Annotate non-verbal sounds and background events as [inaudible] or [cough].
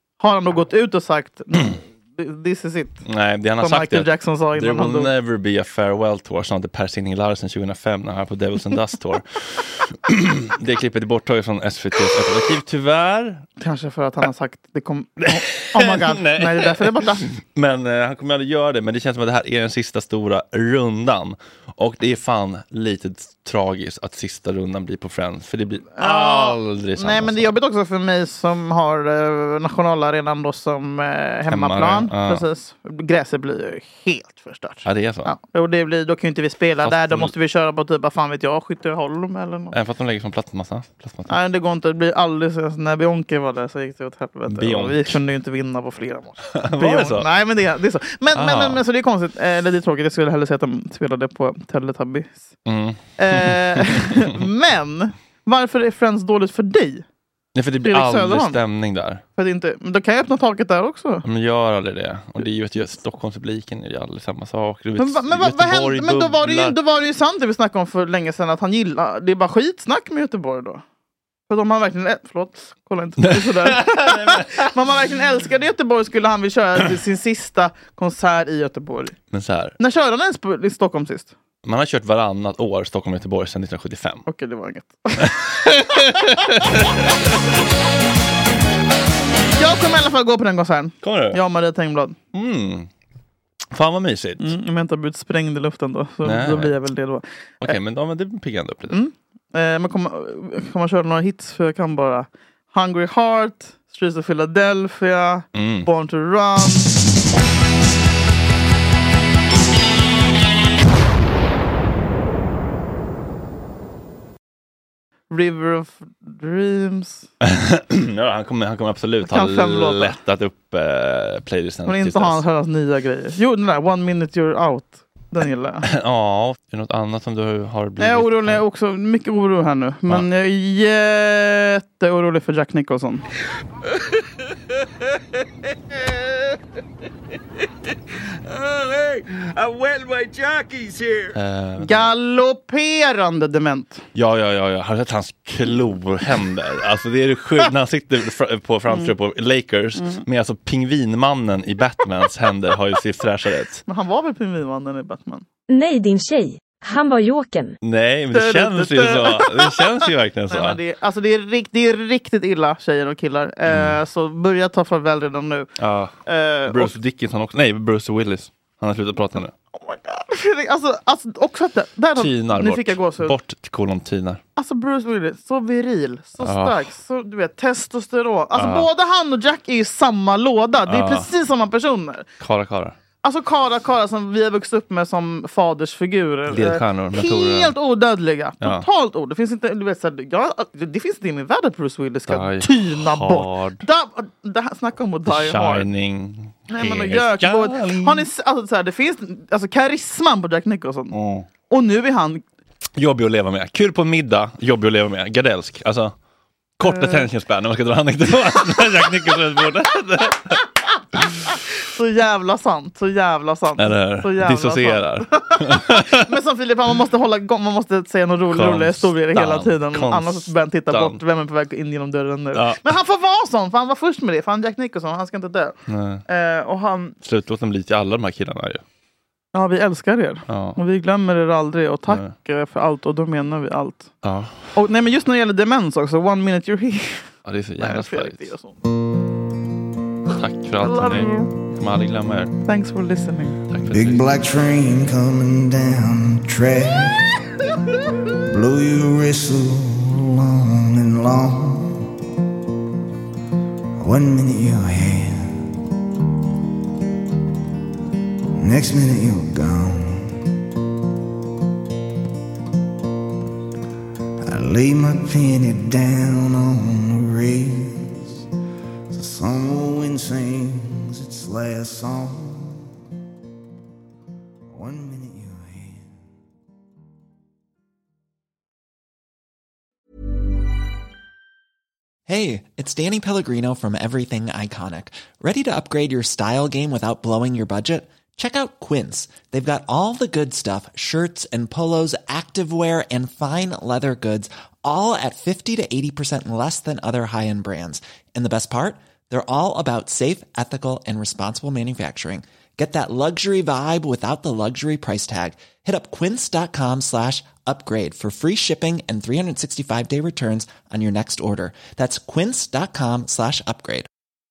Har han då gått ut och sagt this is it? Nej, det han har Som sagt Mm. Michael är eh, Jackson sa There innan han will dog. never be a farewell tour, sa han till Per Sinding Larsen 2005 när han var på Devils and Dust [clears throat] Tour. det klippet är borttaget från SVTs öppet arkiv, tyvärr. Kanske för att han har sagt [laughs] det kom... Oh, oh my god, nej. det är därför det är borta. Men eh, han kommer aldrig göra det, men det känns som att det här är den sista stora rundan. Och det är fan lite tragiskt att sista rundan blir på Friends, för det blir aldrig samma Nej men det är jobbigt också för mig som har eh, nationalarenan då som eh, hemmaplan. ja. Precis. Gräset blir ju helt förstört. Ja, det är så. Och det blir, då kan ju inte vi spela Fast där, då de- måste vi köra på typ, vad fan vet jag, Skytteholm eller något. Även för att de lägger som plattmassa. plattmassa. Nej det går inte, det blir aldrig så. Alltså, när Bionke var där så gick det åt helvete. Bionk. Och Vi kunde ju inte vinna på flera mål. [laughs] Var det så? Nej men det, det är så. Men, men, Ah. men, men så det är konstigt, eh, eller det är tråkigt, jag skulle hellre säga att de spelade på Teletubbies. Mm. [laughs] Eh, [laughs] men varför är Friends dåligt för dig? Nej, för det blir Fredrik aldrig Söderholm. stämning där. För att inte, men då kan jag öppna taket där också. De gör aldrig det. Och det är ju att gö- Stockholmspubliken är ju aldrig samma sak. Du vet, Men, va- men, vad- vad Göteborg hände? men då, var det ju, bubblar. då var det ju sant det vi snackade om för länge sedan, att han gillar... Det är bara skitsnack med Göteborg då. För de har verkligen... Äh, förlåt, kolla [laughs] inte på mig sådär. Men om han verkligen älskade Göteborg skulle han vilja [laughs] köra till sin sista konsert i Göteborg. Men så här, När körde han ens på, i Stockholm sist? man har kört varannat år Stockholm och Göteborg sedan 1975. Okej, det var inget. [laughs] Jag kommer i alla fall gå på den konserten. Kommer du? Jag och Maria Tengblad. Mm. Fan vad mysigt. Mm, om jag inte har blivit sprängd i luften då, så Nej. då blir jag väl det då. Okej, men, ja, men det piggar ändå upp lite. Mm. Eh, men kommer kommer man köra några hits för jag kan bara Hungry Heart, Streets of Philadelphia, Mm. Born to Run. River of Dreams. ja, han, kommer, han kommer absolut Jag ha kan fem låtar. lättat upp eh, playlisten. Men tills inte dess. han hans nya grejer. Jo, den där One Minute You're Out. Den gillar jag. [laughs] Ja, är det något annat som du har blivit? Jag är orolig, jag är också mycket oro här nu. Men jag är jätteorolig för [laughs] Jack Nicholson. Oh, hey, I wet my jockeys here. Eh, Galopperande dement. Ja, ja, ja, ja. Har du sett hans klohänder? Alltså det är det sjukt när han sitter fr- på framför på Lakers Mm. med alltså pingvinmannen i Batmans händer har ju sett fräschare ut. Men han var väl Pingvinmannen i Batman? Nej din tjej, han var Jokern. Nej, men det känns ju så. Det känns ju verkligen Nej, men så. det, är- alltså det, är rikt, det är riktigt illa tjejer och killar. Eh, så börja ta farväl redan nu. Ja. Eh, Mm. Bruce Dickinson också. Nej, Bruce Willis. Han har slutat prata nu. Fredrik, oh [laughs] alltså, alltså också att det, där, Tinar nu bort. fick jag gåshud. Bort till kolon tinar. Alltså Bruce Willis, så viril, så Ah. stark, så du vet testosteron. Alltså Ah. både han och Jack är ju samma låda, det är Ah. precis samma personer. Kara, Kara. Alltså Kara Kara som vi har vuxit upp med som fadersfigurer. Ledstjärnor, Eh, mentorer. Helt odödliga. Ja. Totalt od. Det finns inte, du vet, så här, ja, det det finns inte i min värld att Bruce Willis ska Die tyna bort. Hard. Da, da, snacka om att die hard. Shining. Nej, men och Here it Jökboet. Har ni s- alltså, så här, det finns alltså, karisman på Jack Nicholson. Mm. Och nu är han... Jobbig att leva med. Kul på en middag, jobbig att leva med. Gardelsk. Alltså, kort Eh. attention span när man ska dra hand [laughs] efter varandra. Jack Nicholson borde. Så jävla sant, så jävla sant. Eller så hur? jävla Dissocierar. sant. Men som Filip, man måste hålla igång, man måste säga några roliga, roliga historier hela Konstant, tiden. Annars konstant. börjar han titta bort, vem är på väg in genom dörren nu? Ja. Men han får vara sån, för han var först med det. För han är Jack Nicholson, han ska inte dö. Nej. Eh, och han, Slutlåten blir till alla de här killarna ju. ja vi älskar er. Ja. Och vi glömmer er aldrig och tack eh, för allt och då menar vi allt. Ja. Och, nej men just när det gäller demens också, one minute you're here. ja, det är så Nej, jävla Fredrik, starkt. det gör så. Tack för allt Love hörni. you. Kommer aldrig glömma er. Thanks for listening. Big black train coming down the track. Blow your whistle long and long. One minute you're here, next minute you're gone. I lay my penny down on the rails. The summer wind sings its last song. One minute you Hey, it's Danny Pellegrino from Everything Iconic. Ready to upgrade your style game without blowing your budget? Check out Quince. They've got all the good stuff, shirts and polos, activewear and fine leather goods, all at 50 to 80% less than other high-end brands. And the best part? They're all about safe, ethical and responsible manufacturing. Get that luxury vibe without the luxury price tag. Hit up quince.com slash upgrade for free shipping and 365 day returns on your next order. That's quince.com slash upgrade.